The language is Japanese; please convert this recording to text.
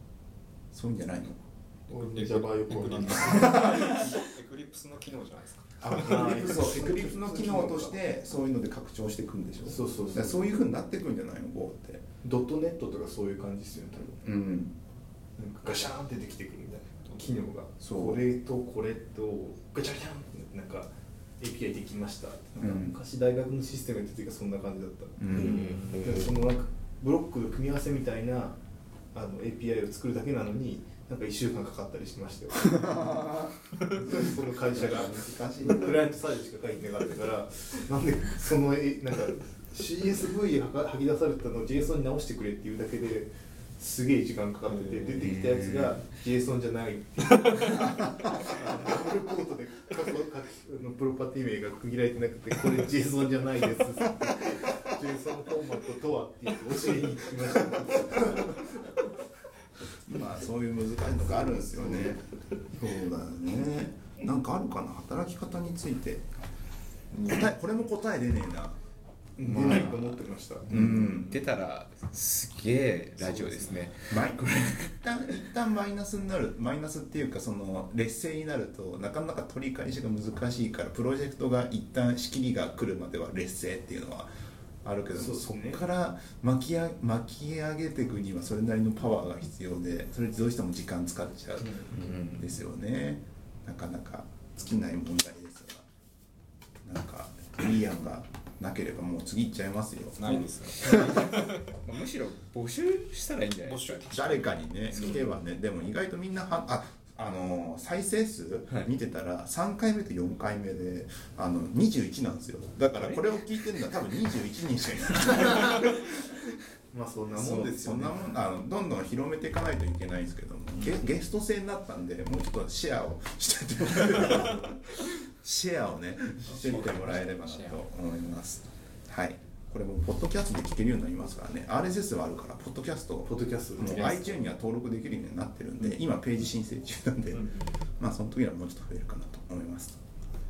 そういうんじゃないの？に Java よくわかんない。エ クリプスの機能じゃないですか。あエクリプスそうエクリプスの機能としてそういうので拡張していくんでしょ？そうそうそうそう。いうふうになっていくんじゃないの？Go って。ドットネットとかそういう感じですよね多分。うん。なんかガシャーンってできてくるみたいな機能が。そう。これとこれとガチャガチャンってなんか API できました。なん。昔大学のシステムやってた時はそんな感じだった、うん。でそのなんかブロックの組み合わせみたいなあの API を作るだけなのになんか1週間かかったりしましたよ。その会社が。難しいクライアントサイドしか書いてなかったから。なんでそのえなんか CSV 吐き出されたのを JSON に直してくれっていうだけですげえ時間かかってて出てきたやつが JSON じゃない。ダブルコートでプロパティ名が区切られてなくてこれ JSON じゃないですって。JSON フォーマットとはって言って教えに行きましたまあそういう難しいのがあるんですよね。そうだよね。なんかあるかな？働き方について。答えこれも答え出ねえな。出ないと思ってました、うん。出たらすげえラジオですね。マイこれ一旦一旦マイナスになる。マイナスっていうかその劣勢になるとなかなか取り返しが難しいからプロジェクトが一旦仕切りが来るまでは劣勢っていうのはあるけどもそね。こから巻きや巻き上げていくにはそれなりのパワーが必要でそれどうしても時間使っちゃう。ん。ですよね。なかなか尽きない問題ですが。なんかいい案がなければもう次行っちゃいますよ。ないですよ。むしろ募集したらいいんじゃないですか。誰かにね聞けばね。でも意外とみんなはああの再生数はい。見てたら3回目と4回目であの21なんですよ。だからこれを聞いてるのは多分21人しかいない。まあそんなもんですよね。そんなもんあのどんどん広めていかないといけないんですけどもゲゲスト制になったんでもうちょっとシェアをしてもらえればシェアをね。してみてもらえればなと思います。はいこれもポッドキャストで聞けるようになりますからね。RSS はあるからポッドキャストポッドキャストもう iTunes には登録できるようになってるんで、今ページ申請中なんで、うん。まあその時にはもうちょっと増えるかなと思います。